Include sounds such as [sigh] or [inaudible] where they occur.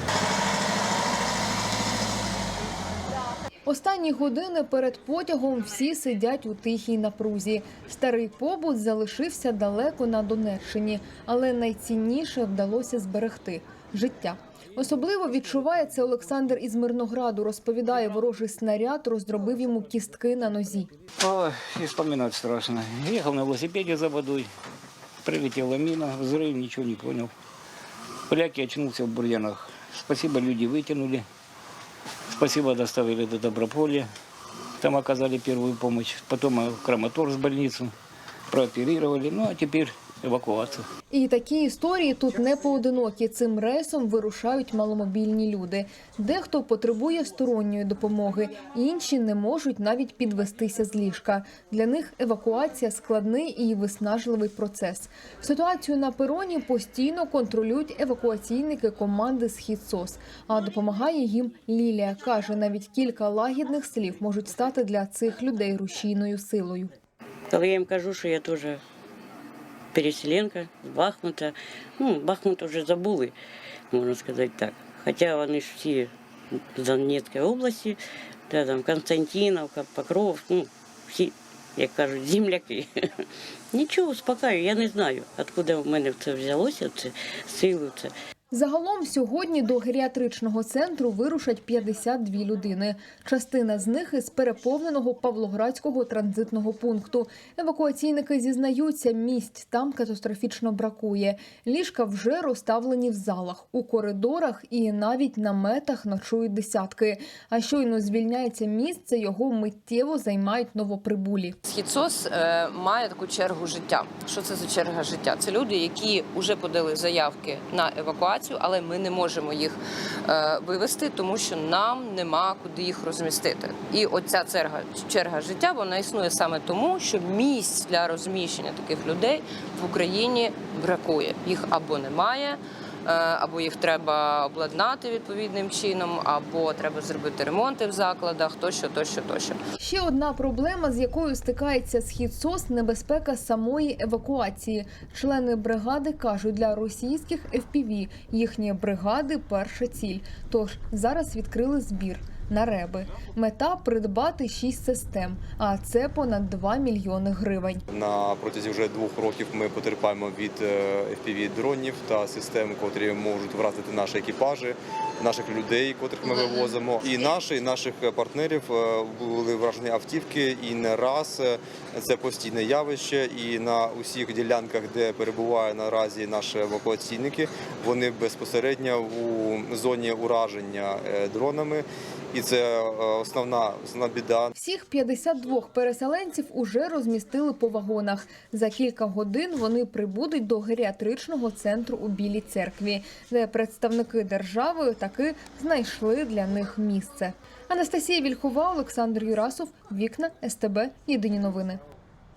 Останні години перед потягом всі сидять у тихій напрузі. Старий побут залишився далеко на Донеччині, але найцінніше вдалося зберегти життя. Особливо відчуває це Олександр із Мирнограду. Розповідає, ворожий снаряд роздробив йому кістки на нозі. Ой, и вспоминать страшно. Ехал на велосипеде за водой, прилетела мина, взрыв, ничего не понял. Пляки очнулся в бурьянах. Спасибо, люди вытянули. Спасибо, доставили до Доброполя. Там оказали первую помощь. Потом в Краматорск больницу прооперировали. Ну, а теперь эвакуация. І такі історії тут не поодинокі. Цим рейсом вирушають маломобільні люди. Дехто потребує сторонньої допомоги, інші не можуть навіть підвестися з ліжка. Для них евакуація складний і виснажливий процес. Ситуацію на пероні постійно контролюють евакуаційники команди Схід СОС. А допомагає їм Лілія. каже, навіть кілька лагідних слів можуть стати для цих людей рушійною силою. Коли я їм кажу, що я теж переселенка з Бахмута, ну, Бахмут вже забули, можна сказати так. Хоча вони ж всі з Донецької області, да, там Константиновка, Покров, ну, всі, як кажуть, земляки. [laughs] Нічого, успокаю, я не знаю, откуда в мене це взялося, це сили. Загалом сьогодні до геріатричного центру вирушать 52 людини. Частина з них із переповненого Павлоградського транзитного пункту. Евакуаційники зізнаються, місць там катастрофічно бракує. Ліжка вже розставлені в залах, у коридорах і навіть наметах ночують десятки. А щойно звільняється місце, його миттєво займають новоприбулі. Східсос е, має таку чергу життя. Що це за черга життя? Це люди, які вже подали заявки на евакуацію, але ми не можемо їх е, вивести, тому що нам нема куди їх розмістити. І оця черга, черга життя вона існує саме тому, що місць для розміщення таких людей в Україні бракує. Їх або немає. Е, Або їх треба обладнати відповідним чином, або треба зробити ремонти в закладах, тощо, тощо, тощо. Ще одна проблема, з якою стикається схід СОС – небезпека самої евакуації. Члени бригади кажуть, для російських FPV їхні бригади перша ціль. Тож зараз відкрили збір на реби. Мета придбати шість систем, а це понад 2 мільйони гривень. На протязі вже двох років ми потерпаємо від е, fpv дронів та систем, котрі можуть вразити наші екіпажі, наших людей, котрих ми вивозимо. І наші, і наших партнерів е, були вражені автівки. І не раз е, це постійне явище. І на усіх ділянках, де перебувають наразі наші евакуаційники, вони безпосередньо у зоні ураження е, дронами. І це е, основна основна біда. Всіх 52 переселенців уже розмістили по вагонах. За кілька годин вони прибудуть до геріатричного центру у Білій церкві, де представники держави таки знайшли для них місце. Анастасія Вільхова, Олександр Юрасов, Вікна, СТБ. Єдині новини.